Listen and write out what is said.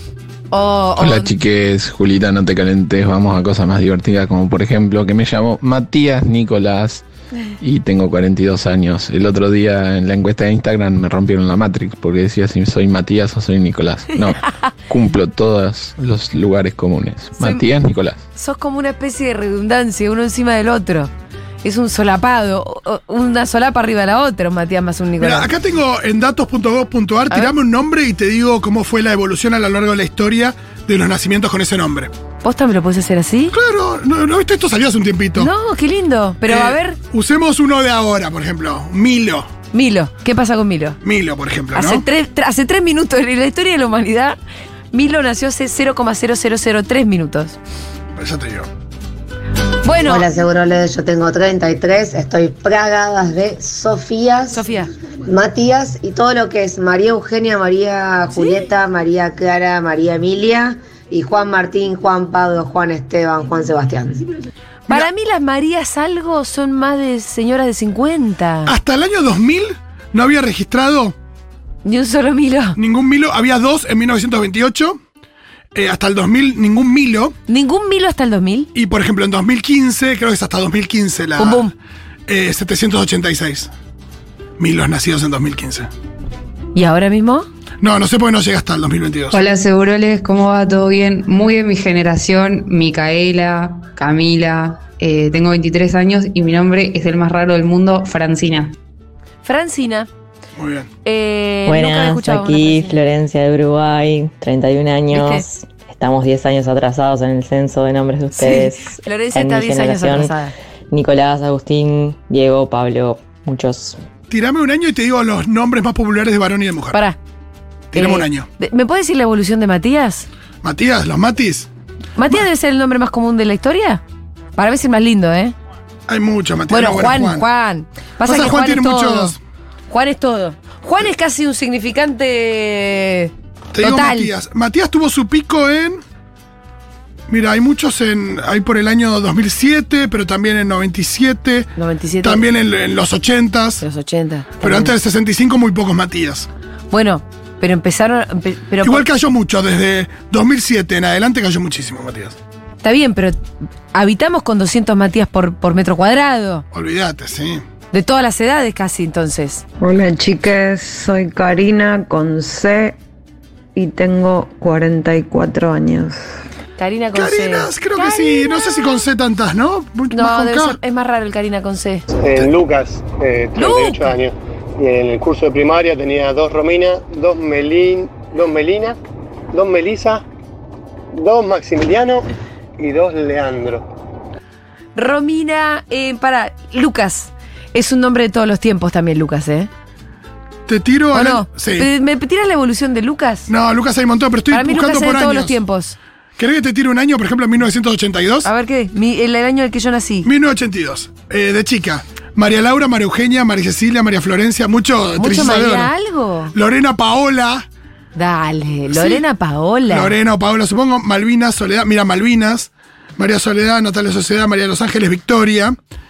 O, o- Hola chiques, Julita, no te calentes, vamos a cosas más divertidas como por ejemplo que me llamo Matías Nicolás y tengo 42 años. El otro día en la encuesta de Instagram me rompieron la Matrix porque decía si soy Matías o soy Nicolás. No, cumplo todos los lugares comunes. Soy- Matías Nicolás. sos como una especie de redundancia, uno encima del otro. Es un solapado, o- o una solapa arriba de la otra, un Matías más un Nicolás. Mira, acá tengo en datos.gov.ar, A tirame un nombre y te digo cómo fue la evolución a lo largo de la historia de los nacimientos con ese nombre. ¿Vos también lo podés hacer así? Claro, no, no viste, esto salió hace un tiempito. No, qué lindo. Pero Eh, a ver, Usemos uno de ahora, por ejemplo. Milo. Milo, ¿qué pasa con Milo? Milo, por ejemplo, Hace, ¿no? tres, tre- hace tres minutos en la historia de la humanidad, Milo nació hace 0,0003 minutos. Ya te digo. Bueno, Hola, Seguroles, yo tengo 33, estoy plagadas de Sofías, Sofía, Matías y todo lo que es María Eugenia, María Julieta, María Clara, María Emilia y Juan Martín, Juan Pablo, Juan Esteban, Juan Sebastián. para mí las Marías algo son más de señoras de 50. Hasta el año 2000 no había registrado Ni un solo Milo. ningún Milo. Había dos en 1928. Eh, hasta el 2000 ningún Milo. Ningún Milo hasta el 2000. Y por ejemplo en 2015, creo que es hasta 2015 la... Pum, pum. eh, 786. Milos nacidos en 2015. ¿Y ahora mismo? No, no sé por qué no llega hasta el 2022. Hola Seguroles, ¿cómo va? ¿Todo bien? Muy de mi generación, Micaela, Camila, eh, tengo 23 años y mi nombre es el más raro del mundo, Francina. Francina. Muy bien. Eh, nunca había Buenas, escuchado una aquí Francina. Florencia de Uruguay, 31 años. Estamos 10 años atrasados en el censo de nombres de Sí, ustedes. Florencia En está mi 10 años generación, atrasada. Nicolás, Agustín, Diego, Pablo, muchos. Tirame un año y te digo los nombres más populares de varón y de mujer. Pará. Tirame Eh, un año. de- ¿Me puedes decir la evolución de Matías? Matías, los Matis. ¿Matías debe ser el nombre más común de la historia? Para mí es el más lindo, ¿eh? Hay muchos, Matías. Bueno, no, Juan, Juan. Pasa Pasa que Juan Juan, tiene es todo. muchos- Juan es todo. Juan es casi un significante Te digo total. Matías. Matías tuvo su pico en. Mira, hay muchos en. Hay por el año 2007, pero también en 97. 97. También en, en los 80s. De los 80. Pero También. antes del 65, muy pocos Matías. Bueno, pero empezaron. empe- pero Igual cayó mucho. Desde 2007 en adelante cayó muchísimo, Matías. Está bien, pero habitamos con 200 Matías por, por metro cuadrado. Olvídate, sí. De todas las edades casi, entonces. Hola chicas, soy Karina con C y tengo 44 años. Karina con C. Carinas, creo que sí. No sé si con C tantas, ¿no? Mucho más No, con debe K. ser- es más raro el Karina con C. Eh, Lucas, eh, 38 Lucas. años. Y en el curso de primaria tenía dos Romina, dos Melin, dos Melina, dos Melisa, dos Maximiliano y dos Leandro. Romina, eh, para. Lucas. Es un nombre de todos los tiempos también, Lucas, ¿eh? Te tiro. ¿O al- no? Sí. ¿Te- ¿Me tiras la evolución de Lucas? No, Lucas hay un montón, pero estoy Para mí buscando Lucas es de por todos los años. tiempos. ¿Querés que te tire un año, por ejemplo, en 1982? A ver qué. Mi- el, el año en el que yo nací. 1982, eh, de chica. María Laura, María Eugenia, María Cecilia, María Florencia, mucho, ¿Mucho Tristeza de Oro. María algo? Lorena Paola, Dale, Lorena Paola. Lorena o Paola, supongo, Malvinas, Soledad, mira, Malvinas, María Soledad, Natalia Sociedad, María de Los Ángeles, Victoria.